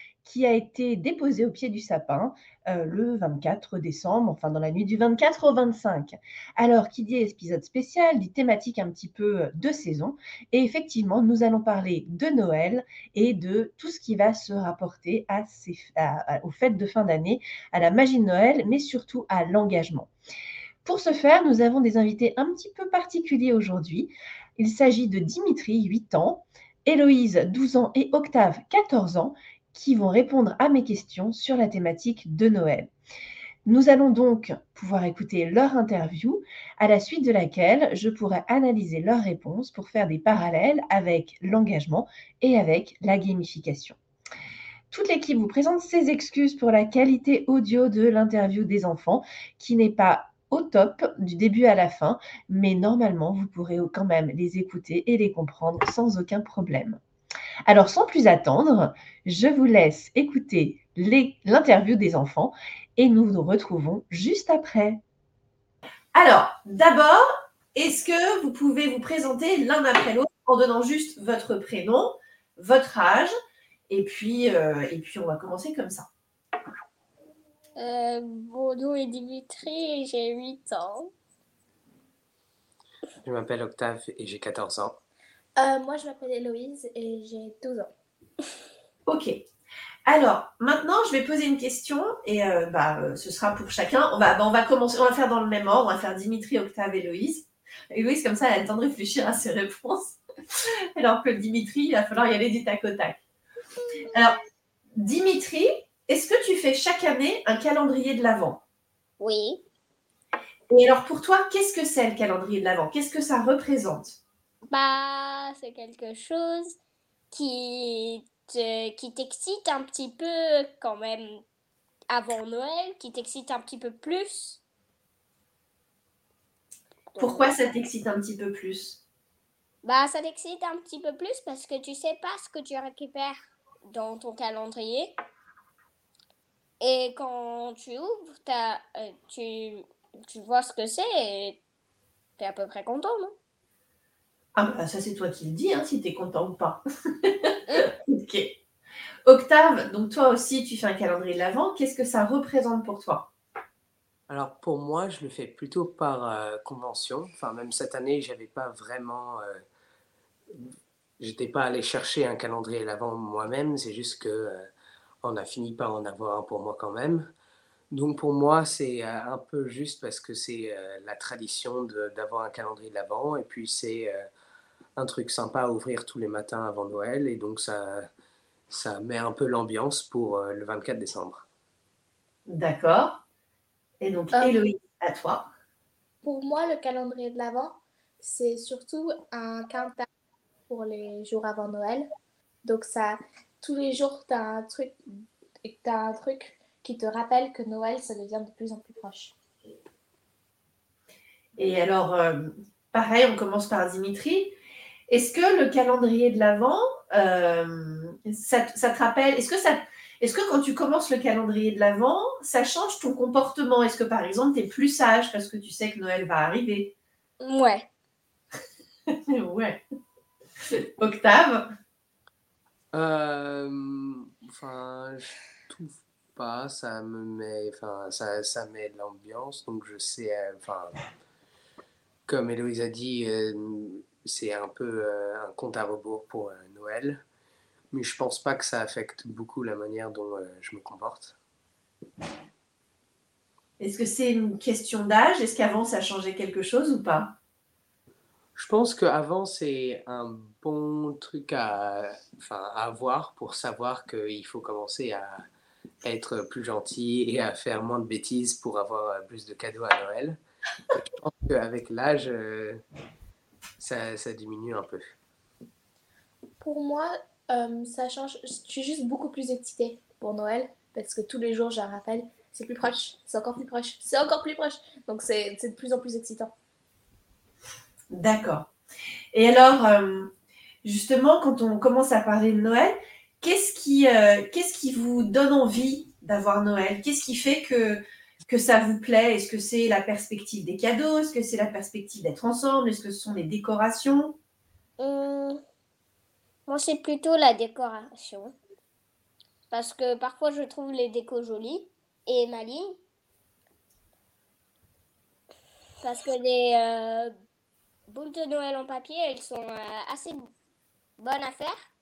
qui a été déposé au pied du sapin euh, le 24 décembre, enfin dans la nuit du 24 au 25. Alors, qui dit épisode spécial, dit thématique un petit peu de saison. Et effectivement, nous allons parler de Noël et de tout ce qui va se rapporter aux fêtes de fin d'année, à la magie de Noël, mais surtout à l'engagement. Pour ce faire, nous avons des invités un petit peu particuliers aujourd'hui. Il s'agit de Dimitri, 8 ans, Héloïse, 12 ans et Octave, 14 ans, qui vont répondre à mes questions sur la thématique de Noël. Nous allons donc pouvoir écouter leur interview, à la suite de laquelle je pourrai analyser leurs réponses pour faire des parallèles avec l'engagement et avec la gamification. Toute l'équipe vous présente ses excuses pour la qualité audio de l'interview des enfants, qui n'est pas au top du début à la fin, mais normalement, vous pourrez quand même les écouter et les comprendre sans aucun problème. Alors, sans plus attendre, je vous laisse écouter l'interview des enfants et nous nous retrouvons juste après. Alors, d'abord, est-ce que vous pouvez vous présenter l'un après l'autre en donnant juste votre prénom, votre âge, et puis, euh, et puis on va commencer comme ça. Euh, mon nom est Dimitri et j'ai 8 ans. Je m'appelle Octave et j'ai 14 ans. Euh, moi, je m'appelle Héloïse et j'ai 12 ans. Ok. Alors, maintenant, je vais poser une question et euh, bah, ce sera pour chacun. On va, bah, on va commencer, on va faire dans le même ordre. On va faire Dimitri, Octave, Héloïse. Héloïse, comme ça, elle a le temps de réfléchir à ses réponses. Alors que Dimitri, il va falloir y aller du tac au tac. Alors, Dimitri, est-ce que tu fais chaque année un calendrier de l'Avent? Oui. Et alors pour toi, qu'est-ce que c'est le calendrier de l'Avent? Qu'est-ce que ça représente? Bah, c'est quelque chose qui qui t'excite un petit peu quand même avant Noël, qui t'excite un petit peu plus. Pourquoi ça t'excite un petit peu plus? Bah, ça t'excite un petit peu plus parce que tu sais pas ce que tu récupères dans ton calendrier. Et quand tu ouvres, euh, tu, tu vois ce que c'est et tu es à peu près content, non? Ah bah ça c'est toi qui le dis, hein, si tu es content ou pas. ok. Octave, donc toi aussi tu fais un calendrier de l'Avent. Qu'est-ce que ça représente pour toi? Alors pour moi, je le fais plutôt par euh, convention. Enfin même cette année, j'avais pas vraiment... Euh, j'étais pas allé chercher un calendrier de l'Avent moi-même. C'est juste que on a fini par en avoir un pour moi quand même. Donc pour moi, c'est euh, un peu juste parce que c'est euh, la tradition d'avoir un calendrier de l'Avent et puis c'est euh, un truc sympa à ouvrir tous les matins avant Noël et donc ça, ça met un peu l'ambiance pour le 24 décembre. D'accord. Et donc Héloïse, à toi. Pour moi, le calendrier de l'Avent, c'est surtout un calendrier pour les jours avant Noël. Donc ça, tous les jours, tu as un truc, as un truc qui te rappelle que Noël, ça devient de plus en plus proche. Et alors, euh, pareil, on commence par Dimitri. Est-ce que le calendrier de l'Avent, euh, ça, te rappelle, est-ce que, ça, est-ce que quand tu commences le calendrier de l'Avent, ça change ton comportement? Est-ce que par exemple, tu es plus sage parce que tu sais que Noël va arriver? Ouais. ouais. Octave? Euh, enfin, je trouve pas. Ça me met, enfin, ça, ça met de l'ambiance. Donc je sais, euh, enfin, comme Héloïse a dit, euh, c'est un peu un compte à rebours pour Noël. Mais je pense pas que ça affecte beaucoup la manière dont je me comporte. Est-ce que c'est une question d'âge? Est-ce qu'avant ça changeait quelque chose ou pas? Je pense qu'avant, c'est un bon truc à, avoir pour savoir qu'il faut commencer à être plus gentil et à faire moins de bêtises pour avoir plus de cadeaux à Noël. je pense qu'avec l'âge, euh, ça, diminue un peu. Pour moi, euh, ça change. Je suis juste beaucoup plus excitée pour Noël parce que tous les jours, je rappelle, c'est plus proche, c'est encore plus proche, c'est encore plus proche. Donc, c'est de plus en plus excitant. D'accord. Et alors, euh, justement, quand on commence à parler de Noël, qu'est-ce qui, euh, vous donne envie d'avoir Noël? Qu'est-ce qui fait que, que ça vous plaît? Est-ce que c'est la perspective des cadeaux? Est-ce que c'est la perspective d'être ensemble? Est-ce que ce sont les décorations? Hum, moi, c'est plutôt la décoration. Parce que parfois, je trouve les décos jolies et malines. Parce que les euh, boules de Noël en papier, elles sont euh, assez bonnes à faire.